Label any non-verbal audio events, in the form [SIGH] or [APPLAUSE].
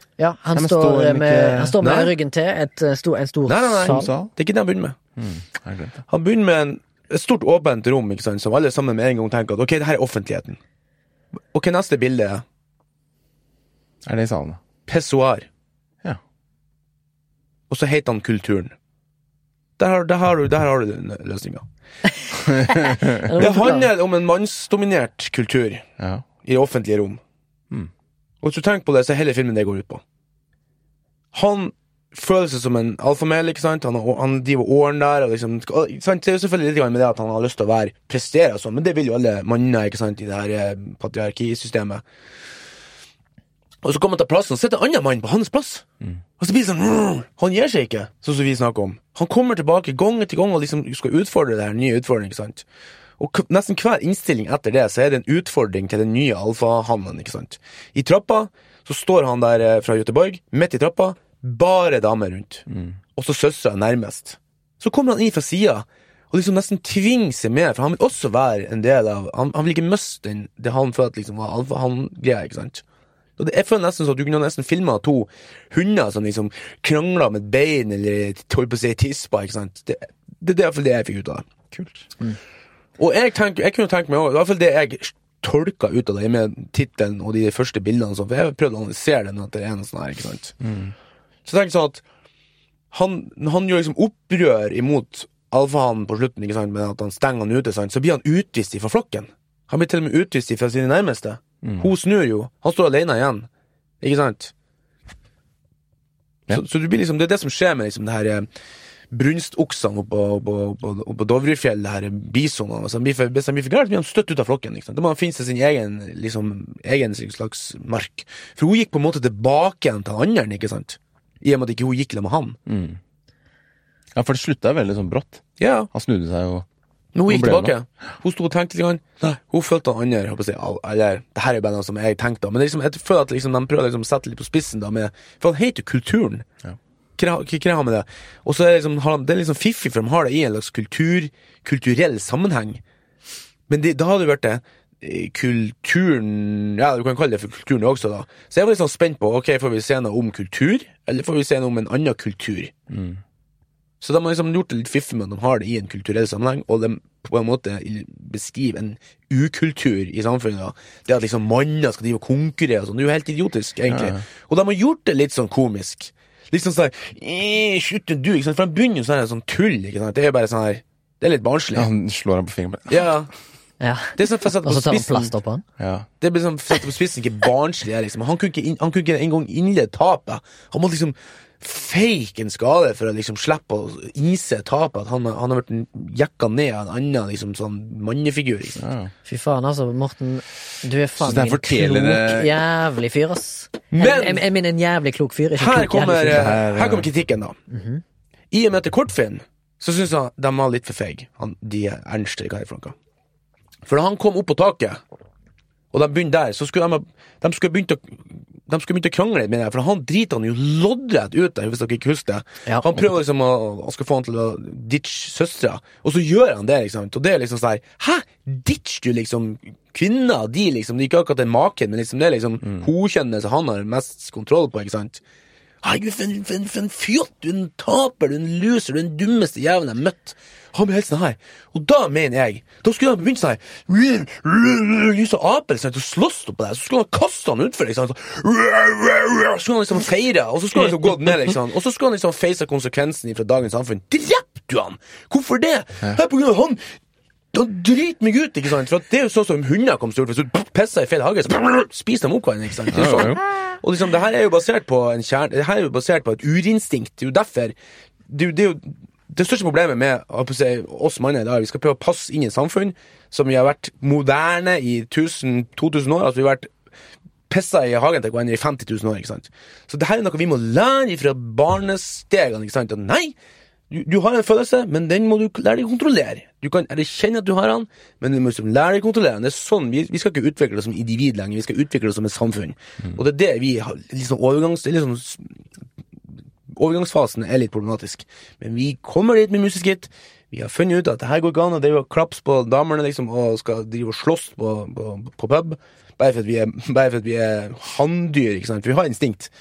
Ja, han, Nei, står, står med, ikke- han står med Nei. ryggen til et, eh, stor, en stor Nei, nei, nei. sal. Sal? Det er ikke det han begynner med. Det. Han begynner med en, et stort åpent rom ikke sant, som alle sammen med en gang tenker at ok, det her er offentligheten. Ok, neste bilde er Er det i salen? da? Og så heter han Kulturen. Der har, der har du, der har du løsninga. [LAUGHS] Det handler om en mannsdominert kultur Ja. i offentlige rom. Og hvis du tenker på det, så er hele filmen det går ut på. Han føler seg som en alfamel, ikke sant? Han, han driver åren der, og liksom sant? Det er jo selvfølgelig litt med det at han har lyst til å være prestere og sånn, men det vil jo alle manner, ikke sant, i det her eh, patriarkisystemet. Og så kommer han til plassen, og sitter en annen mann på hans plass. Og så blir det sånn! Han gir seg ikke, sånn som vi snakker om. Han kommer tilbake gang etter gang og liksom skal utfordre det her nye utfordringen, ikke sant. Og nesten hver innstilling etter det, så er det en utfordring til den nye alfahannen, ikke sant. I trappa så står han der eh, fra Göteborg, midt i trappa, bare damer rundt. Og så søstera nærmest. Så kommer han inn fra sida og liksom nesten tvinger seg med, for han vil også være en del av Han, han vil ikke miste den, det han følte liksom var alfahann-greia, ikke sant. Og det, jeg føler nesten sånn at du kunne nesten filma to hunder som liksom krangla med et bein eller holdt på å si tispa, ikke sant. Det, det, det er iallfall det jeg fikk ut av det. Kult. Og jeg, tenk, jeg kunne tenkt meg også, i hvert fall det jeg tolka ut av det med tittelen og de første bildene, sånn, for jeg har prøvd å analysere den, etter det er sånn her, ikke sant. Så jeg tenkte sånn at han, han gjør liksom opprør imot alfahannen på slutten, ikke sant, med at han stenger han ute, sant, så blir han utvist fra flokken. Han blir til og med utvist fra sine nærmeste. Hun snur jo. Han står alene igjen. Ikke sant? Ja. Så, så du blir liksom, det er det som skjer med liksom det her eh, brunstoksene oppå, oppå, oppå, oppå Dovrefjell, her bisonene. Han blir for, hvis han blir for gærne, blir de støtt ut av flokken. Sant? Da må han finne seg sin egen, liksom, egen slags mark. For hun gikk på en måte tilbake igjen til han andre, ikke sant? I og med at ikke hun gikk sammen med han. Ja, for det slutta veldig sånn brått. Ja, Han snudde seg jo Men hun gikk tilbake. Hun sto og tenkte litt. Nei, hun følte han andre håper Eller, det her er noe som jeg tenkte, men liksom, jeg føler at liksom, de prøver liksom, å sette litt på spissen. da med, For han heter jo Kulturen. Ja. Hva har med det? Og så er det liksom, det er liksom fiffig, for de har det i en slags kultur, kulturell sammenheng. Men det, da hadde det vært det eh, kulturen Ja, du kan kalle det for kulturen også, da. Så jeg var litt sånn spent på Ok, får vi se noe om kultur, eller får vi se noe om en annen kultur? Så de har liksom gjort det litt fiffig med at de har det i en kulturell sammenheng, og de på en måte beskriver en ukultur i samfunnet. Det at liksom manner skal drive og konkurrere og sånn, det er jo helt idiotisk, egentlig. Ja. Og de har gjort det litt sånn komisk. Litt sånn sånn «Eh, Slutt du, ikke sant? For de begynner jo sånn sånn tull, ikke sant. Det er jo bare sånn her Det er litt barnslig. ja, Han slår ham på fingeren. Ja. Ja. Det er sånn for Og så tar han plast opp han. Ja. det blir sånn satt på spissen ikke barnslig liksom. Han kunne ikke, han kunne ikke engang innlede tapet. Han måtte liksom fake en skade for å liksom slippe å ise tapet. At han, han har vært jekka ned av en annen liksom, sånn mannefigur. Liksom. Ja. Fy faen, altså, Morten. Du er faen meg en klok, det- jævlig fyr, ass. Men- jeg, jeg, jeg mener en jævlig klok fyr. Ikke Her klok, kommer, fyr. her, her kommer kritikken, da. I og med at det er kortfilm, så syns jeg de var litt for feige, de Ernst eller hva det er for noe. For da han kom opp på taket, og de begynte der, så skulle de, de skulle begynt å de skulle begynt å krangle litt med det, for han driter han jo loddrett ut der, hvis dere ikke husker det. Ja. Han prøver liksom å Han skal få han til å ditche søstera, og så gjør han det, liksom. Og det er liksom sånn Hæ? Ditcher du liksom kvinner? De liksom, de er ikke akkurat den maken, men liksom det er liksom Mm. hokjønnet som han har mest kontroll på, ikke sant? Herregud, for en, for en, for en fjott! Du er en taper, du er en loser, du er den dummeste jævelen jeg har møtt. Han blir helt sånn her. Og da mener jeg Da skulle han begynt sånn her Lyse aper og slåss på deg, Så skulle han kaste han utfor. Liksom, så, så skulle han liksom feire, og så skulle han liksom gått ned, liksom. Og så skulle han liksom face konsekvensen fra dagens samfunn. Drepte du han?! Hvorfor det? Her på grunn av han da driter meg ut, ikke sant? For at det er jo sånn som hunder kommer til å gjøre. Hvis du pisser i feil hage, så spiser de opp hverandre. ikke sant? Det er sånn. Og liksom, det her er jo basert på en kjern... Det her er jo basert på et urinstinkt. Det er jo derfor Det, er det er jo det største problemet med oss manner i dag, vi skal prøve å passe inn i et samfunn som vi har vært moderne i 1000, 2000 år. Altså vi har vært pissa i hagen til hverandre i 50 000 år. ikke sant? Så det her er noe vi må lære fra barnestegene. ikke sant? Og nei, du, du har en følelse, men den må du lære deg å kontrollere. Du kan erkjenne at du har den, men du må liksom lære deg å kontrollere den. Det er sånn, Vi, vi skal ikke utvikle oss som individ lenger, vi skal utvikle oss som et samfunn. Og det er det vi har liksom overgangs... er Liksom, overgangsfasen er litt problematisk. Men vi kommer dit med Musiskit. Vi har funnet ut at det her går ikke an å klapse på damene liksom, og skal drive og slåss på, på, på pub. Bare for at vi er, bare for at vi er hanndyr, ikke sant? For vi har instinkt.